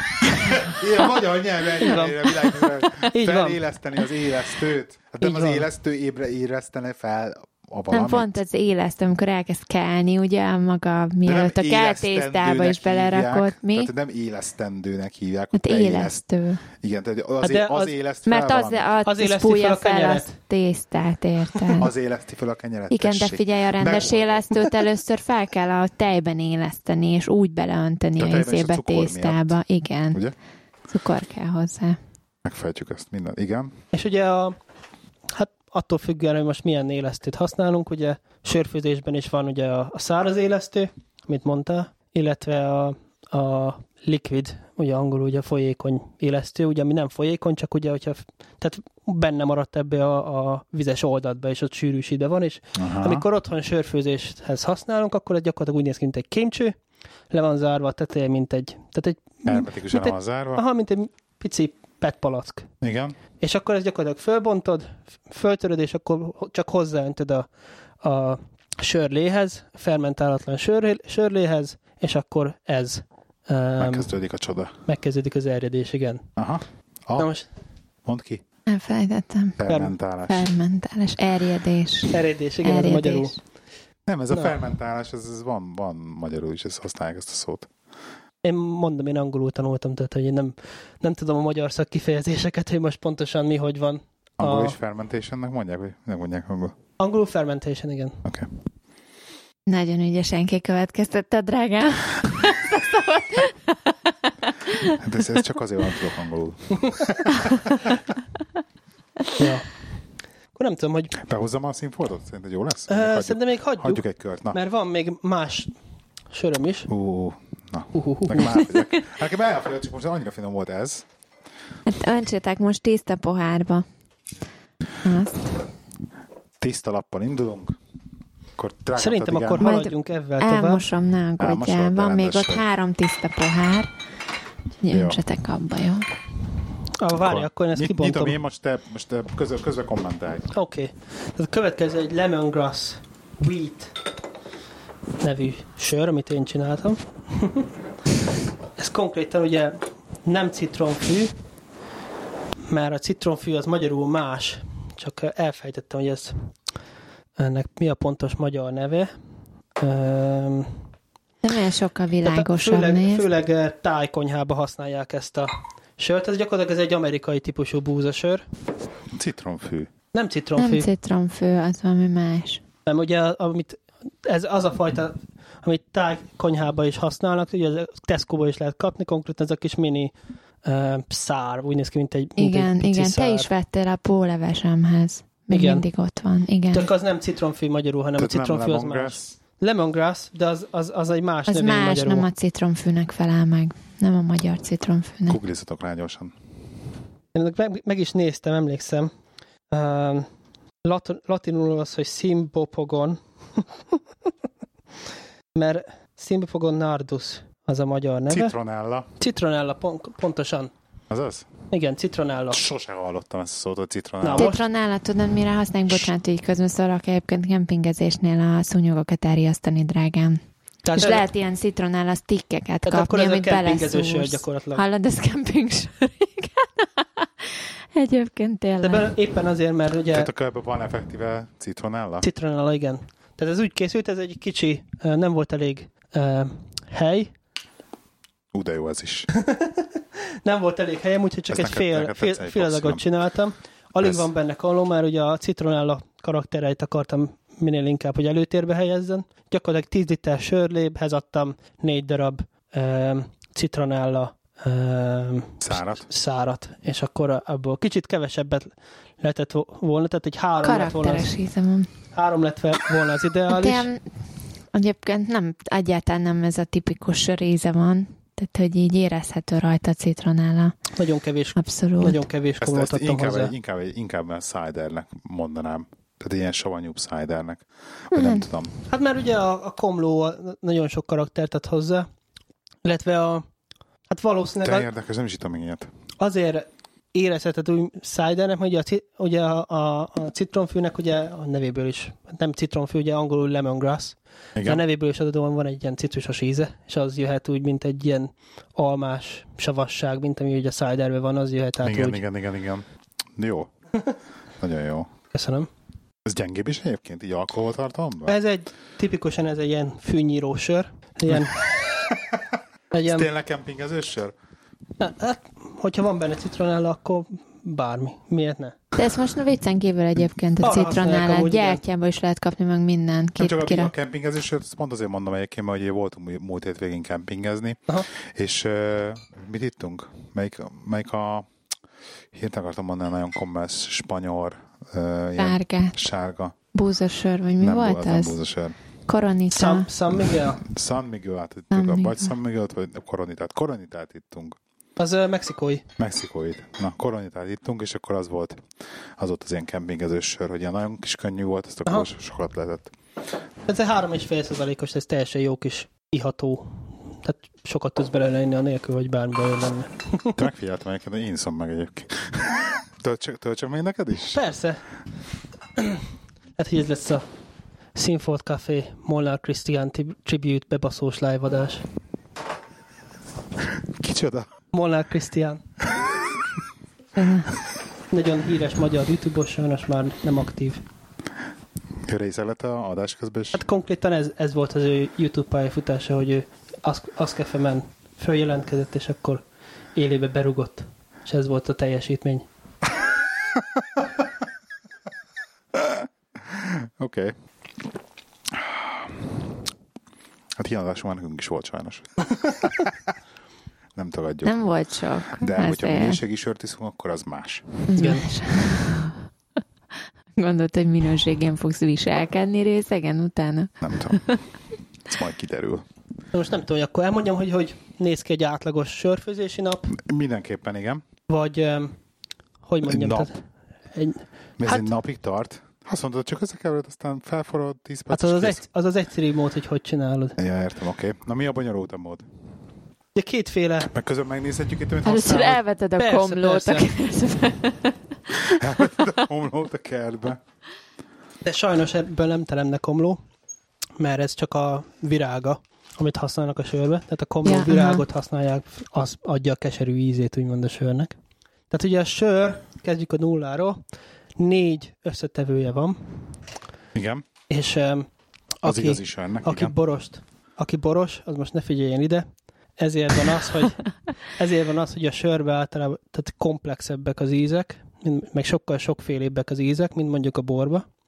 Én a magyar nyelv elnyelére Így van. feléleszteni az élesztőt. Hát nem Így az van. élesztő ébre éresztene fel a Nem valamit. pont az élesztő, amikor elkezd kelni, ugye, maga mielőtt a De nem keltésztába is élesztendőnek belerakott. hívják. Mi? Tehát nem élesztendőnek hívják, hogy Hát te éleszt. élesztő. Igen, tehát az, Hát de é- az, az- éleszt fel Mert az, valamit. az, Az az éleszti fel spújja a fel kenyeret. azt tésztát, érted? az éleszti fel a kenyeret. Igen, de tessék. figyelj, a rendes Megvan. élesztőt először fel kell a tejben éleszteni, és úgy beleönteni De a a tejben is a izébe cukor miatt. tésztába. Igen. Ugye? Cukor kell hozzá. Megfejtjük ezt minden. Igen. És ugye a, hát attól függően, hogy most milyen élesztőt használunk, ugye sörfőzésben is van ugye a, a száraz élesztő, mint mondta, illetve a, a liquid, ugye angolul ugye a folyékony élesztő, ugye ami nem folyékony, csak ugye, hogyha f- tehát benne maradt ebbe a, a vizes oldatba, és ott sűrűs ide van, és Aha. Aha. Amikor otthon sörfőzéshez használunk, akkor ez gyakorlatilag úgy néz ki, mint egy kémcső, le van zárva a teteje, mint egy, tehát egy, Hermetikusan Mit- van zárva. aha, mint egy pici petpalack. Igen. És akkor ezt gyakorlatilag fölbontod, f- föltöröd, és akkor ho- csak hozzáöntöd a, a sörléhez, fermentálatlan sör, sörléhez, és akkor ez um, Megkezdődik a csoda. megkezdődik az erjedés, igen. Aha. Ah. A, Na most mondd ki. Elfelejtettem. Fermentálás. Fermentálás, erjedés. erjedés, igen, ez magyarul. Erjedés. Nem, ez a Na. fermentálás, ez, ez van, van magyarul is, ezt használják ezt a szót. Én mondom, én angolul tanultam, tehát hogy én nem, nem tudom a magyar szakkifejezéseket, hogy most pontosan mi, hogy van. Angol A- is fermentationnek mondják, vagy nem mondják angol? Angolul fermentation, igen. Oké. Nagyon ügyesen kikövetkeztette, drágám. Szabad. Hát ez, ez csak azért van, hogy tudok angolul. Ja. Akkor nem tudom, hogy... Behozzam a színfordot? Szerinted jó lesz? Még Uh, hagyjuk, szerintem még hagyjuk, hagyjuk egy kört. Na. mert van még más söröm is. Ú, na. Uhuhu. Nekem, elfogy, nekem elfogyott, csak most annyira finom volt ez. Hát öntsétek most tiszta pohárba. Azt. Tiszta lappal indulunk. Akkor drága Szerintem Tadigán, akkor Majd haladjunk ebben tovább. Elmosom, ne aggódjál. Elmosod, de Van még ott rendesen. három tiszta pohár. Úgyhogy Jó. Öntsetek abba, jó? Ah, várj, akkor én ezt nyit- kibontom. Nyitom én, Oké. most te, most te közbe, közbe kommentálj. Okay. Tehát a következő egy lemongrass wheat nevű sör, amit én csináltam. Ez konkrétan ugye nem citromfű, mert a citromfű az magyarul más, csak elfejtettem, hogy ez ennek mi a pontos magyar neve. Öm, Nem olyan sokkal Tehát a- világosabb főleg, néz. Főleg eh, tájkonyhába használják ezt a sört. Ez gyakorlatilag ez egy amerikai típusú búzasör. Citromfű. Nem Nem citromfű, nem, citromfő, az valami más. nem ugye amit, ez az a fajta, amit tájkonyhába is használnak, ugye ez Tesco-ba is lehet kapni, konkrétan ez a kis mini uh, szár, úgy néz ki, mint egy, mint egy Igen, pici igen, szár. te is vettél a pólevesemhez. Még Igen. mindig ott van, igen. Csak az nem citromfű magyarul, hanem a citromfű az más. lemongrass. Lemongrass, de az, az, az egy más Az növény más, magyarul. nem a citromfűnek felel meg. Nem a magyar citromfűnek. Googlizzatok rá gyorsan. Én meg, meg is néztem, emlékszem. Uh, lat, latinul az, hogy szimbopogon. Mert szimbopogon nardus az a magyar neve. Citronella. Citronella, pon- pontosan. Az az? Igen, citronella. Sose hallottam ezt a szót, hogy citronella. Na, Na, most- Citronella, tudod, mire használjuk? Bocsánat, hogy közbeszólok, egyébként kempingezésnél a szúnyogokat elriasztani, drágám. Tehát És ez- lehet ilyen citronella stickeket kapni, tehát Hát akkor ez a amit kempingező sör beleszúrsz. gyakorlatilag. Hallod, ez kemping sör, igen. Egyébként De tényleg. be, éppen azért, mert ugye Tehát a körben van effektíve citronella? citronella, igen. Tehát ez úgy készült, ez egy kicsi, ö, nem volt elég uh, hely, Ú, de jó ez is. nem volt elég helyem, úgyhogy csak Ez egy neked- fél, neked fél, tetszeni fél fogsz, adagot nem? csináltam. Alig Ez- van benne kalló, már ugye a citronella karaktereit akartam minél inkább, hogy előtérbe helyezzen. Gyakorlatilag 10 liter sörlébhez adtam 4 darab um, citronella um, Szárat. szárat, és akkor abból kicsit kevesebbet lehetett vo- volna, tehát egy három lett volna, az, Karakteres íze van. három lett ve- volna az Hát ideális. ilyen, egyébként nem, egyáltalán nem ez a tipikus sör íze van. Tehát, hogy így érezhető rajta a citronella. Nagyon kevés, Abszolút. nagyon kevés Ezt, komót ezt adtam inkább, hozzá. egy, inkább, egy, inkább egy cidernek mondanám. Tehát ilyen savanyúbb cidernek. Vagy nem Hmm. tudom. Hát már ugye a, a komló a- nagyon sok karaktert ad hozzá, illetve a, hát De valószínűleg érdekes, nem is ittam ilyet. a- azért érezheted úgy cidernek, mert ugye a, ci- ugye a, a, a citromfűnek ugye a nevéből is, nem citromfű, ugye angolul lemongrass, Igen. Igen. a nevéből is adódóan van egy ilyen citrusos íze, és az jöhet úgy, mint egy ilyen almás savasság, mint ami ugye a ciderben van, az jöhet át igen, úgy. igen, igen, igen. Jó. Nagyon jó. Köszönöm. Ez gyengébb is egyébként, így alkoholtartalomban? Ez egy, tipikusan ez egy ilyen fűnyíró sör, ilyen, egy Ez ilyen tényleg kempingezős sör? Na, Hát, hogyha van benne citronella, akkor bármi. Miért ne? De ezt most a viccen kívül egyébként a Arra használják citronellát amúgy, igen. gyertyába is lehet kapni meg minden. Nem Két, csak a, kire. a kempingezős sört, ezt pont azért mondom egyébként, mert ugye voltunk mú- múlt hét végén kempingezni, Aha. és uh, mit ittunk? Melyik, melyik a... Hirtelen akartam mondani, nagyon kommersz, spanyol, uh, ilyen Sárgát. sárga. Búzasör, vagy mi nem, bu- volt nem az? búzasör. Koronita. San, San Miguel. San Miguel-t ittünk, San Miguel. vagy San miguel vagy Koronitát. Koronitát ittunk. Az ö, mexikói. Mexikóit. Na, koronitát ittunk, és akkor az volt, az ott az ilyen kempingezős sör, hogy ilyen nagyon kis könnyű volt, azt Aha. akkor so- sokat lehetett. Ez egy 3,5 százalékos, ez teljesen jó kis iható. Tehát sokat tudsz belőle inni, anélkül, hogy bármibe jön lenne. Te megfigyeltem egyébként, hogy én iszom meg egyébként. Töltsök, töltsök még neked is? Persze. Hát, hogy ez lesz a Sinfold Café Molnár Krisztián tri- Tribute bebaszós live adás. Kicsoda? Molnár Krisztián. Nagyon híres magyar youtube sajnos már nem aktív. Részelet a adás közben is? Hát konkrétan ez, ez volt az ő YouTube pályafutása, hogy ő Ask- AskFM-en följelentkezett, és akkor élébe berugott. És ez volt a teljesítmény. Oké. Okay. Hát ilyen adásunk már nekünk is volt sajnos. Nem tagadjuk. Nem volt sok. De Azért. hogyha minőségi sört iszunk, akkor az más. Az Igen. más. Gondolt, hogy minőségén fogsz viselkedni részegen utána. Nem tudom. Ez majd kiderül. De most nem tudom, hogy akkor elmondjam, hogy hogy néz ki egy átlagos sörfőzési nap, Mindenképpen igen. vagy em, hogy mondjam, nap. tehát hát egy, Mi ez Hát- hát... egy napig tart? Azt mondod, csak összekevered, aztán felforrod 10 hát perc. az és az, kész. egy, az az egyszerű mód, hogy hogy csinálod. Ja, értem, oké. Okay. Na mi a bonyolultabb mód? Ugye kétféle, Meg közben megnézhetjük itt, amit Először használod. elveted a Persze, komlót. persze. A a homlót a kertbe. de sajnos ebből nem teremne komló, mert ez csak a virága, amit használnak a sörbe. Tehát a komló Ja, ja, aha. virágot használják, az adja a keserű ízét, úgymond a sörnek. Tehát ugye a sör, kezdjük a nulláról, négy összetevője van, Igen, és em, az aki, igazi sörnek, aki igen. borost, aki boros, az most ne figyeljen ide, ezért van az, hogy, ezért van az, hogy a sörbe általában tehát komplexebbek az ízek, mint- meg sokkal sokfélébbek az ízek, mint mondjuk a borba.